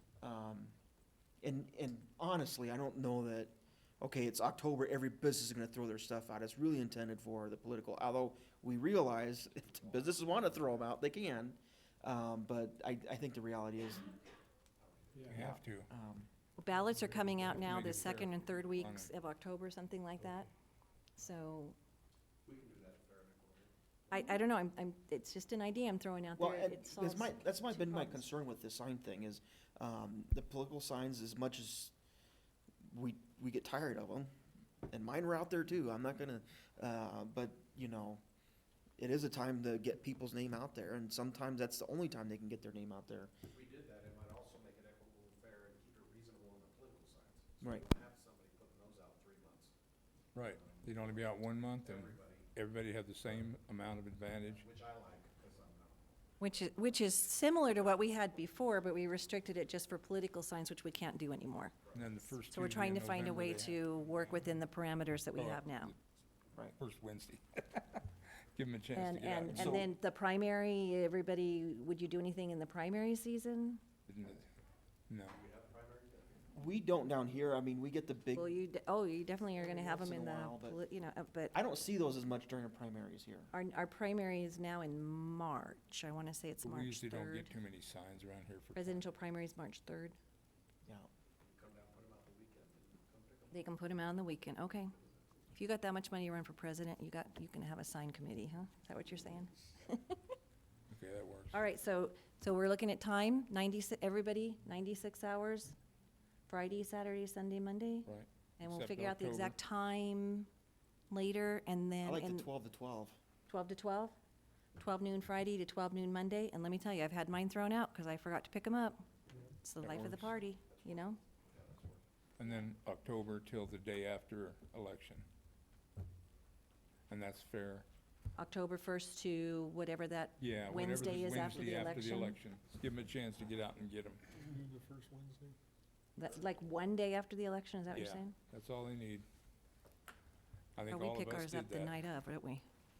um, and, and honestly, I don't know that, okay, it's October, every business is gonna throw their stuff out, it's really intended for the political, although we realize if the businesses wanna throw them out, they can, um, but I, I think the reality is, We have to. um, Ballots are coming out Have to now, make the it fair second and third weeks it. of October, something like that. So. I, I don't know, I'm, I'm, it's just an idea I'm throwing out there. Well, and It solves that's my, that's my, two been my problems. concern with the sign thing is, um, the political signs, as much as we, we get tired of them, and mine were out there too, I'm not gonna, uh, but, you know, it is a time to get people's name out there, and sometimes that's the only time they can get their name out there. If we did that, it might also make it equitable and fair and keep it reasonable on the political signs. Right. So you don't have somebody putting those out three months, Right, they'd only be out one month and everybody, everybody had the same amount of advantage. which I like, because I'm not. Which is, which is similar to what we had before, but we restricted it just for political signs, which we can't do anymore. And then the first So we're Tuesday in trying to find a November, way they- to work within the parameters that we Well, have now. First Wednesday. Give them a chance And, to get out. and, and then the primary, everybody, would you do anything in the primary season? then. No, We don't down here, I mean, we get the big, Well, you, de- oh, you definitely are gonna have Once them in in a the, while, but- poli- you know, uh, but I don't see those as much during the primaries here. our, our primary is now in March. I wanna say it's but we March usually don't third. get too many signs around here for. Presidential primary is March third. Yeah, They can put them out on the weekend, okay. If you got that much money to run for president, you got, you can have a sign committee, huh? Is that what you're saying? Okay, that works. All right, so, so we're looking at time, ninety-six, everybody, ninety-six hours, Friday, Saturday, Sunday, Monday? Right. And we'll Except figure out the October. exact time later, and I then, like the and twelve to twelve. twelve to twelve? Twelve noon Friday to twelve noon Monday, and let me tell you, I've had mine thrown out, because I forgot to pick them up. It's the That life of the works. party, you know? And then October till the day after election. And that's fair. October first to whatever that, Yeah, whatever the Wednesday is after the Wednesday after the election. election. Give them a chance to get out and get them. that's like one day after the election, is that what you're Yeah. saying? That's all they need. I Or think we all pick of us ours up did the that. night of, don't we?